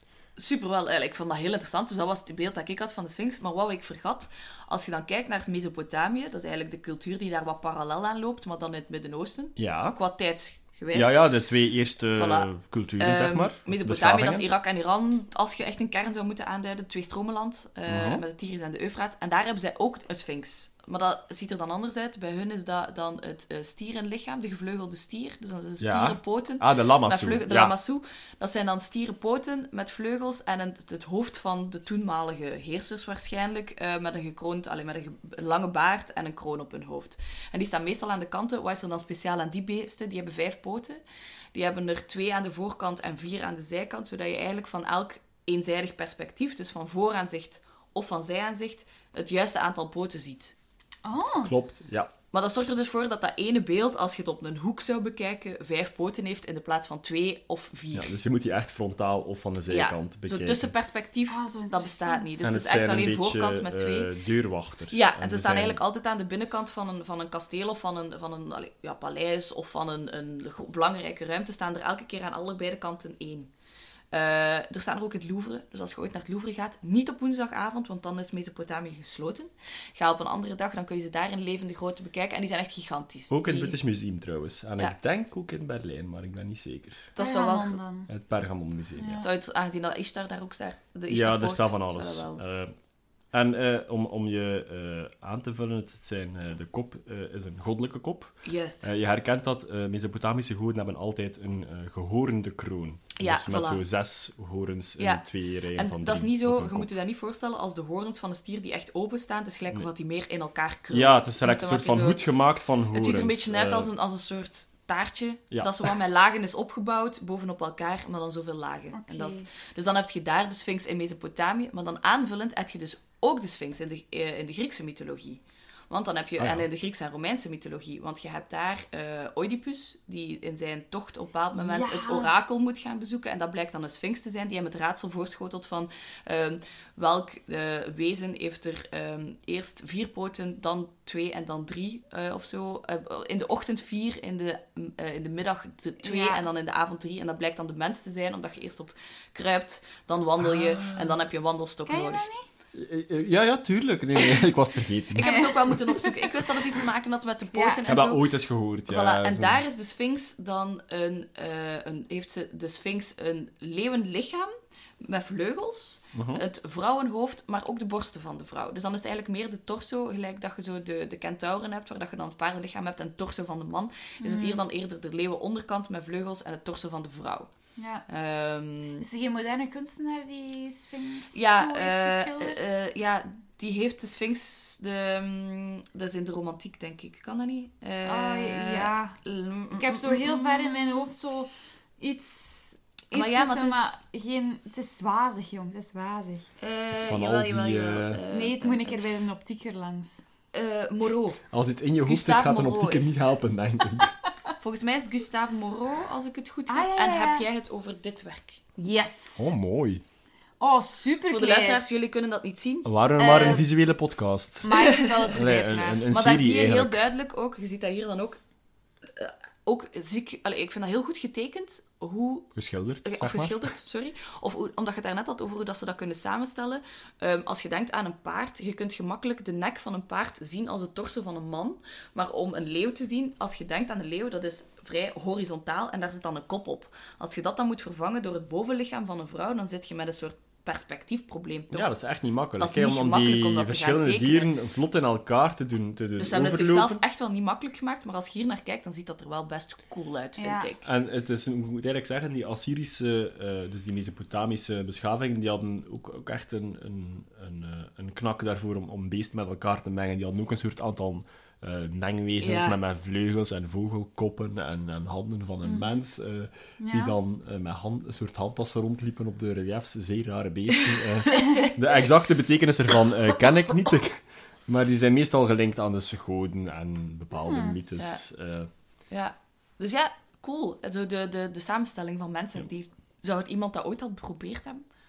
Super wel, eigenlijk. Ik vond dat heel interessant. Dus dat was het beeld dat ik had van de Sphinx. Maar wat ik vergat, als je dan kijkt naar Mesopotamië, dat is eigenlijk de cultuur die daar wat parallel aan loopt, maar dan in het Midden-Oosten. ja. Qua tijdsgewijs. ja, ja, de twee eerste Voilà. culturen, zeg Ehm, maar. Mesopotamië, dat is Beschavingen. Irak en Iran. Als je echt een kern zou moeten aanduiden, twee stromenland, eh, Mhm. met de Tigris en de Eufraat. En daar hebben zij ook een sphinx. Maar dat ziet er dan anders uit. Bij hun is dat dan het eh, stierenlichaam, de gevleugelde stier. Dus dat is Ja. stierenpoten. Ah, de Met Lamassu. vleugel, de ja. Lamassu. Dat zijn dan stierenpoten met vleugels en een- het, het hoofd van de toenmalige heersers waarschijnlijk. eh, met een gekroond, alleen met een, ge- een lange baard en een kroon op hun hoofd. En die staan meestal aan de kanten. Wat is er dan speciaal aan die beesten? Die hebben vijf poten. Die hebben er twee aan de voorkant en vier aan de zijkant. Zodat je eigenlijk van elk eenzijdig perspectief, dus van vooraanzicht of van zijaanzicht, het juiste aantal poten ziet. Oh, Klopt, ja. Maar dat zorgt er dus voor dat dat ene beeld, als je het op een hoek zou bekijken, vijf poten heeft in de plaats van twee of ja. vier. Dus je moet die echt frontaal of van de zijkant Zo'n bekijken. tussenperspectief, Ah, zo dat bestaat interessant. niet. Dus En het is zijn echt een alleen beetje, voorkant met twee. eh, deurwachters. ja, en, ze er staan zijn- eigenlijk altijd aan de binnenkant van een, van een kasteel of van een, van een allee, ja, paleis of van een, een gro- belangrijke ruimte. Staan er elke keer aan allebei kanten één. Eh, er staan er ook in het Louvre. Dus als je ooit naar het Louvre gaat, niet op woensdagavond, want dan is Mesopotamië gesloten. Ga op een andere dag, dan kun je ze daar in levende grootte bekijken. En die zijn echt gigantisch. Ook in het Die- British Museum trouwens. En Ja. ik denk ook in Berlijn, maar ik ben niet zeker. Dat zou wel Pergamon dan. Het Pergamon Museum, ja. Zou het, aangezien dat Ishtar daar ook staat, de Ja, Ishtarpoort, er staat van zou dat alles. wel- Eh, En eh, om, om je eh, aan te vullen, het zijn, eh, de kop eh, is een goddelijke kop. Juist. Eh, je herkent dat eh, Mesopotamische goden hebben altijd een eh, gehorende kroon. Ja, dus met voilà. zo zes horens in Ja. twee rijen van en dat is drie niet op zo, een je kop. moet je dat niet voorstellen als de horens van een stier die echt openstaan. Het is gelijk of dat die meer in elkaar krullen. Ja, het is Dan eigenlijk een soort heb je van zo- goed gemaakt van horens. Het ziet er een beetje uit Eh, als een, als een soort taartje, ja. dat zo wat met lagen is opgebouwd, bovenop elkaar, maar dan zoveel lagen. En dat is, dus dan heb je daar de Sphinx in Mesopotamië, maar dan aanvullend heb je dus ook de Sphinx in de, eh, in de Griekse mythologie. Want dan heb je, Ah, ja. en in de Griekse en Romeinse mythologie, want je hebt daar eh, Oedipus, die in zijn tocht op een bepaald moment Ja. het orakel moet gaan bezoeken. En dat blijkt dan een Sphinx te zijn, die hem het raadsel voorschotelt van ehm, welk eh, wezen heeft er ehm, eerst vier poten, dan twee en dan drie eh, of zo. Eh, in de ochtend vier, in de, mm, eh, in de middag de twee Ja. en dan in de avond drie. En dat blijkt dan de mens te zijn, omdat je eerst op kruipt, dan wandel je en dan heb je een wandelstok Ah. Ken je nodig. dat niet? eh, eh, Ja, ja, tuurlijk. Nee, nee, ik was het vergeten. Ik heb het ook wel moeten opzoeken. Ik wist dat het iets te maken had met de poten Ik en heb zo. dat ooit eens gehoord. Ja, Voilà, en zo. daar is de Sphinx dan een, eh, een... Heeft ze de Sphinx een leeuwenlichaam met vleugels, Mhm. het vrouwenhoofd, maar ook de borsten van de vrouw. Dus dan is het eigenlijk meer de torso, gelijk dat je zo de, de kentauren hebt, waar dat je dan het paardenlichaam hebt en het torso van de man. Is het Hmm. hier dan eerder de leeuwenonderkant met vleugels en het torso van de vrouw. Ja. Ehm, Is er geen moderne kunstenaar die Sphinx ja, zo heeft eh, geschilderd? eh, eh, ja, die heeft de Sphinx... De, mm, dat is in de romantiek, denk ik. Kan dat niet? Eh, Ah, ja. mm, Ik heb zo heel ver in mijn hoofd zo iets... iets Maar ja, maar zitten, het is- maar geen, het is wazig, jong. Het is wazig. Eh, is van jawel, al die, jawel, jawel. eh, Eh, Nee, het moet een keer bij een optieker langs. eh, Moreau. Als dit in je hoofd zit, Gustave gaat een Moreau optiek het is niet het. helpen, denk ik. Volgens mij is het Gustave Moreau, als ik het goed heb. Ah, ja, ja, En ja. heb jij het over dit werk? Yes! Oh, mooi. Oh, super Voor de luisteraars, jullie kunnen dat niet zien. Waarom maar een visuele podcast? Maar ik zal het Nee, erbij een- plaatsen. een- maar daar serie zie je eigenlijk. heel duidelijk ook, je ziet dat hier dan ook, eh, ook ziek, allee, ik vind dat heel goed getekend, hoe Geschilderd, Eh, zeg Of maar. geschilderd, sorry. Of hoe- omdat je het daarnet had over hoe dat ze dat kunnen samenstellen. Ehm, als je denkt aan een paard, je kunt gemakkelijk de nek van een paard zien als de torso van een man. Maar om een leeuw te zien, als je denkt aan een leeuw, dat is vrij horizontaal en daar zit dan een kop op. Als je dat dan moet vervangen door het bovenlichaam van een vrouw, dan zit je met een soort perspectiefprobleem toch? Ja, dat is echt niet makkelijk. Dat is hè, niet om, om gemakkelijk die om dat te gaan verschillende tekenen. dieren vlot in elkaar te doen, te doen dus ze hebben het overlopen. zichzelf echt wel niet makkelijk gemaakt, maar als je hier naar kijkt, dan ziet dat er wel best cool uit, vind Ja. ik. En het is, ik moet eigenlijk zeggen, die Assyrische, eh, dus die Mesopotamische beschavingen, die hadden ook, ook echt een, een, een, eh, een knak daarvoor om, om beesten met elkaar te mengen. Die hadden ook een soort aantal eh, mengwezens Ja. met, met vleugels en vogelkoppen en, en handen van een Mm. mens, eh, die Ja. dan eh, met hand, een soort handtassen rondliepen op de reliefs. Zeer rare beesten. eh. de exacte betekenis ervan eh, ken ik niet. Ik- maar die zijn meestal gelinkt aan de goden en bepaalde Hmm, mythes. eh. Ja. Dus ja, cool. En Zo de, de, de samenstelling van mensen. Die, zou het iemand dat ooit al geprobeerd hebben?